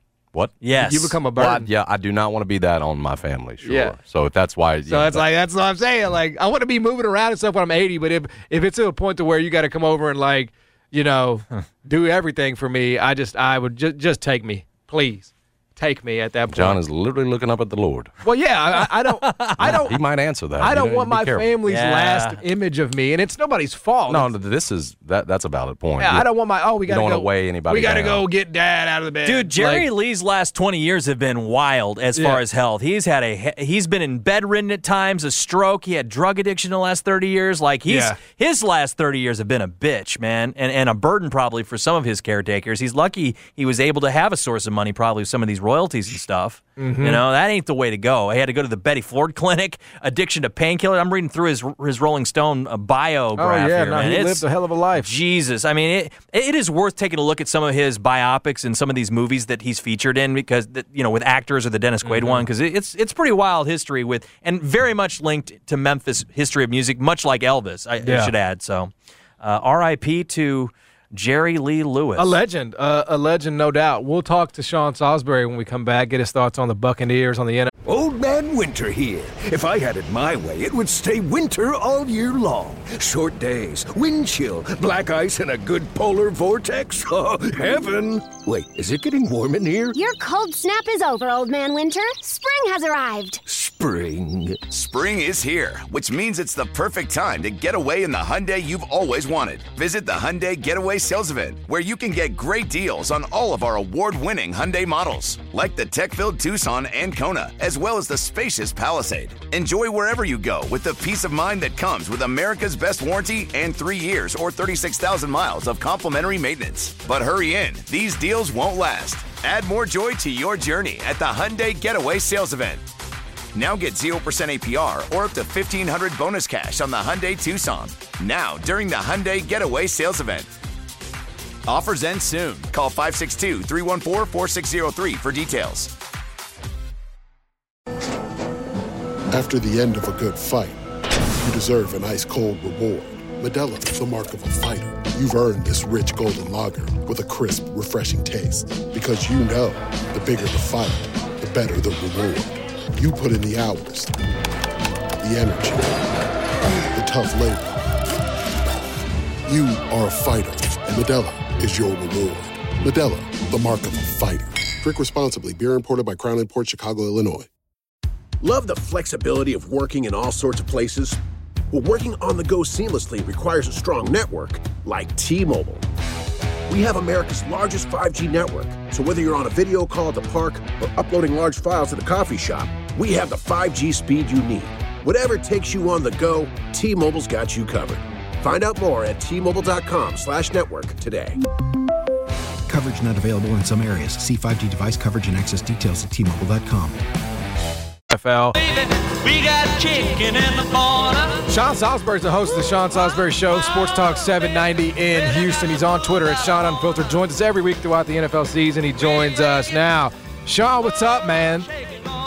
What? Yes. You become a Well, I- burden. yeah, I do not want to be that on my family. Sure. Yeah. So if that's why. So it's like that's what I'm saying. Like I want to be moving around and stuff when I'm 80, but if if it's to a point to where you got to come over and like you know do everything for me, I just I would just just take me, please, take me at that point. John is literally looking up at the Lord. well, yeah, I, I don't I don't He might answer that. I don't know, want my careful. family's Yeah. last image of me, and it's nobody's fault. No, It's- this is that. That's a valid point. yeah, You- I don't want my oh we got to don't go weigh anybody We got to down. go get dad out of the bed, Dude, Jerry Like, Lee's last 20 years have been wild as far as health. He's had a he's been in bedridden at times, a stroke, he had drug addiction the last 30 years. Like he's Yeah. his last 30 years have been a bitch, man, and and a burden probably for some of his caretakers. He's lucky he was able to have a source of money probably with some of these royalties and stuff. Mm-hmm. You know, that ain't the way to go. He had to go to the Betty Ford clinic, addiction to painkiller. I'm reading through his his Rolling Stone uh, biograph oh yeah, here, no, man. he It's- lived a hell of a life. Jesus, I mean, it it is worth taking a look at some of his biopics and some of these movies that he's featured in because you know with actors or the Dennis Quaid one because it's it's pretty wild history with and very much linked to Memphis history of music, much like Elvis. I, I should add. So, uh, R.I.P. to Jerry Lee Lewis. A legend, uh, a legend, no doubt. We'll talk to Sean Salisbury when we come back. Get his thoughts on the Buccaneers on the NFL. Old Man Winter here. If I had it my way, it would stay winter all year long. Short days, wind chill, black ice, and a good polar vortex. Oh, heaven! Wait, is it getting warm in here? Your cold snap is over, Old Man Winter. Spring has arrived. Spring. Spring is here, which means it's the perfect time to get away in the Hyundai you've always wanted. Visit the Hyundai Getaway Sales Event, where you can get great deals on all of our award-winning Hyundai models, like the tech-filled Tucson and Kona, as well as the spacious Palisade. Enjoy wherever you go with the peace of mind that comes with America's best warranty and three years or 36,000 miles of complimentary maintenance. But hurry in, these deals won't last. Add more joy to your journey at the Hyundai Getaway Sales Event. Now get 0% APR or up to 1500 bonus cash on the Hyundai Tucson. Now, during the Hyundai Getaway Sales Event. Offers end soon. Call 562 314 4603 for details. After the end of a good fight, you deserve an ice cold reward. Modelo is the mark of a fighter. You've earned this rich golden lager with a crisp, refreshing taste. Because you know the bigger the fight, the better the reward. You put in the hours, the energy, the tough labor. You are a fighter, and Modelo is your reward. Modelo, the mark of a fighter. Drink responsibly. Beer imported by Crown Port Chicago, Illinois. Love the flexibility of working in all sorts of places? Well, working on the go seamlessly requires a strong network like T Mobile. We have America's largest 5G network, so whether you're on a video call at the park or uploading large files at a coffee shop, we have the 5G speed you need. Whatever takes you on the go, T Mobile's got you covered. Find out more at T-Mobile.com slash network today. Coverage not available in some areas. See 5G device coverage and access details at T-Mobile.com. NFL. We got chicken in the corner. Sean Salisbury's the host of the Sean Salisbury Show, Sports Talk 790 in Houston. He's on Twitter at Sean Unfiltered. Joins us every week throughout the NFL season. He joins us now. Sean, what's up, man?